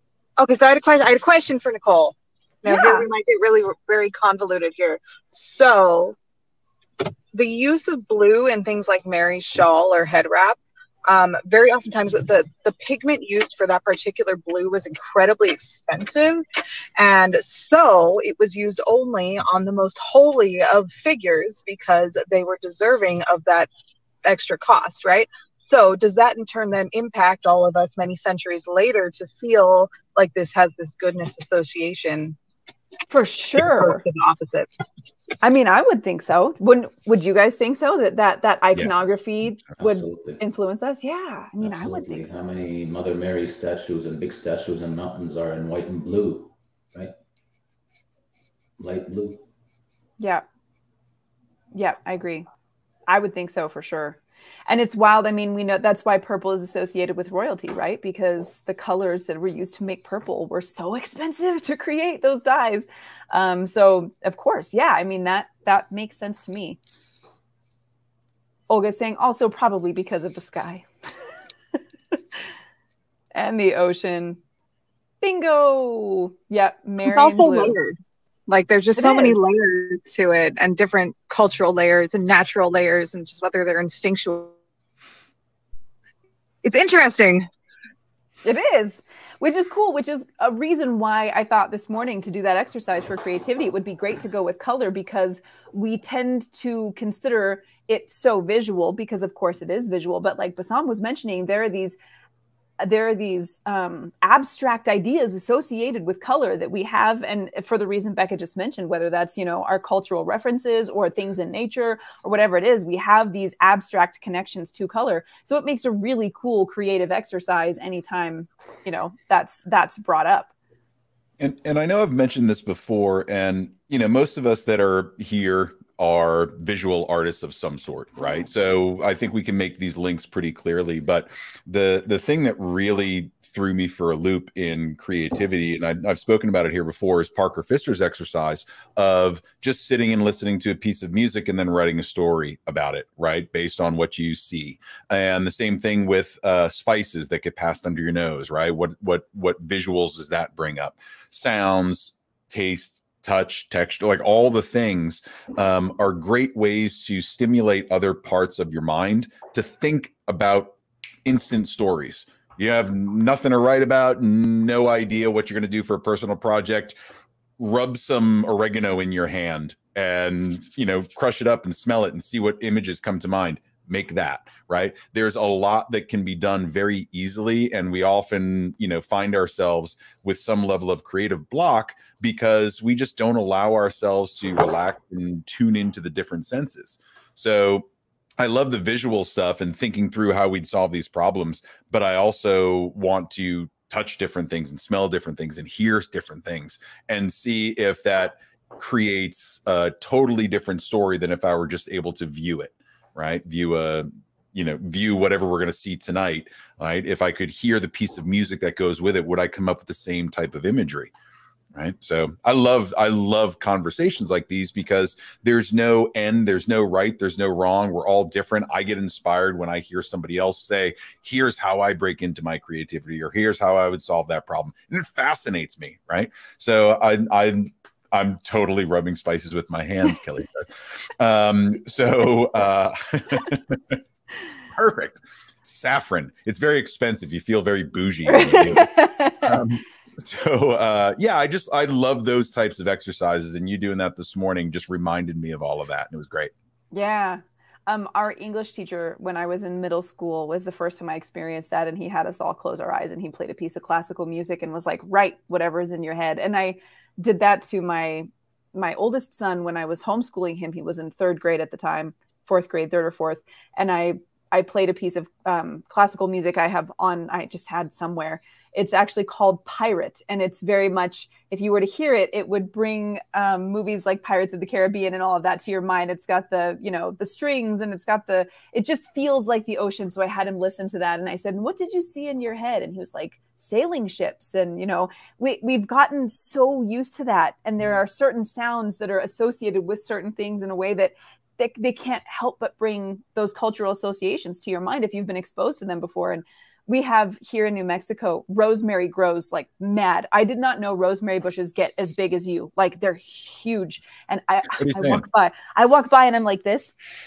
Okay, so I had a question. I had a question for Nicole. Now yeah. here we might get really very convoluted here. So the use of blue in things like Mary's shawl or head wrap, um, very oftentimes the, the pigment used for that particular blue was incredibly expensive. And so it was used only on the most holy of figures because they were deserving of that extra cost, right? So does that in turn then impact all of us many centuries later to feel like this has this goodness association for sure. The opposite. I mean, I would think so. Wouldn't would you guys think so that that that iconography yeah, would influence us? Yeah, I mean, absolutely. I would think so. How many Mother Mary statues and big statues and mountains are in white and blue, right? Light blue. Yeah. Yeah, I agree. I would think so for sure. And it's wild. I mean, we know that's why purple is associated with royalty, right? Because the colors that were used to make purple were so expensive to create those dyes. Um, so of course, yeah, I mean that that makes sense to me. Olga saying also probably because of the sky and the ocean. Bingo. Yep. Mary it's also layered. Like there's just it so is. many layers to it and different cultural layers and natural layers and just whether they're instinctual. It's interesting. It is, which is cool, which is a reason why I thought this morning to do that exercise for creativity, it would be great to go with color because we tend to consider it so visual because of course it is visual, but like Bassam was mentioning, there are these there are these um, abstract ideas associated with color that we have and for the reason becca just mentioned whether that's you know our cultural references or things in nature or whatever it is we have these abstract connections to color. So it makes a really cool creative exercise anytime you know that's that's brought up. And and i know i've mentioned this before and you know most of us that are here are visual artists of some sort, right? So I think we can make these links pretty clearly. But the the thing that really threw me for a loop in creativity, and I, have spoken about it here before, is Parker Pfister's exercise of just sitting and listening to a piece of music and then writing a story about it, right, based on what you see. And the same thing with uh, spices that get passed under your nose, right? What what what visuals does that bring up? Sounds, taste, touch, texture, like all the things um, are great ways to stimulate other parts of your mind to think about instant stories. You have nothing to write about, no idea what you're going to do for a personal project. Rub some oregano in your hand and, you know, crush it up and smell it and see what images come to mind make that right? There's a lot that can be done very easily and we often you know find ourselves with some level of creative block because we just don't allow ourselves to relax and tune into the different senses. So i love the visual stuff and thinking through how we'd solve these problems but i also want to touch different things and smell different things and hear different things and see if that creates a totally different story than if i were just able to view it right? View a you know view whatever we're going to see tonight right? If i could hear the piece of music that goes with it would i come up with the same type of imagery right? So i love i love conversations like these because there's no end there's no right there's no wrong we're all different. I get inspired when i hear somebody else say here's how i break into my creativity or here's how i would solve that problem and it fascinates me right? So i i I'm totally rubbing spices with my hands, Kelly. um, so uh, perfect. Saffron. It's very expensive. You feel very bougie. um, so uh, yeah, I just I love those types of exercises, and you doing that this morning just reminded me of all of that, and it was great. Yeah. Um, our English teacher, when I was in middle school, was the first time I experienced that, and he had us all close our eyes, and he played a piece of classical music and was like, "Write whatever is in your head." And I did that to my my oldest son when I was homeschooling him. He was in third grade at the time, fourth grade, third or fourth, and I I played a piece of um, classical music I have on. I just had somewhere. It's actually called Pirate, and it's very much. If you were to hear it, it would bring um, movies like Pirates of the Caribbean and all of that to your mind. It's got the you know the strings, and it's got the. It just feels like the ocean. So I had him listen to that, and I said, "What did you see in your head?" And he was like, sailing ships and you know we we've gotten so used to that and there are certain sounds that are associated with certain things in a way that they, they can't help but bring those cultural associations to your mind if you've been exposed to them before and we have here in New Mexico, rosemary grows like mad. I did not know rosemary bushes get as big as you. Like they're huge. And I, I walk by, I walk by and I'm like this.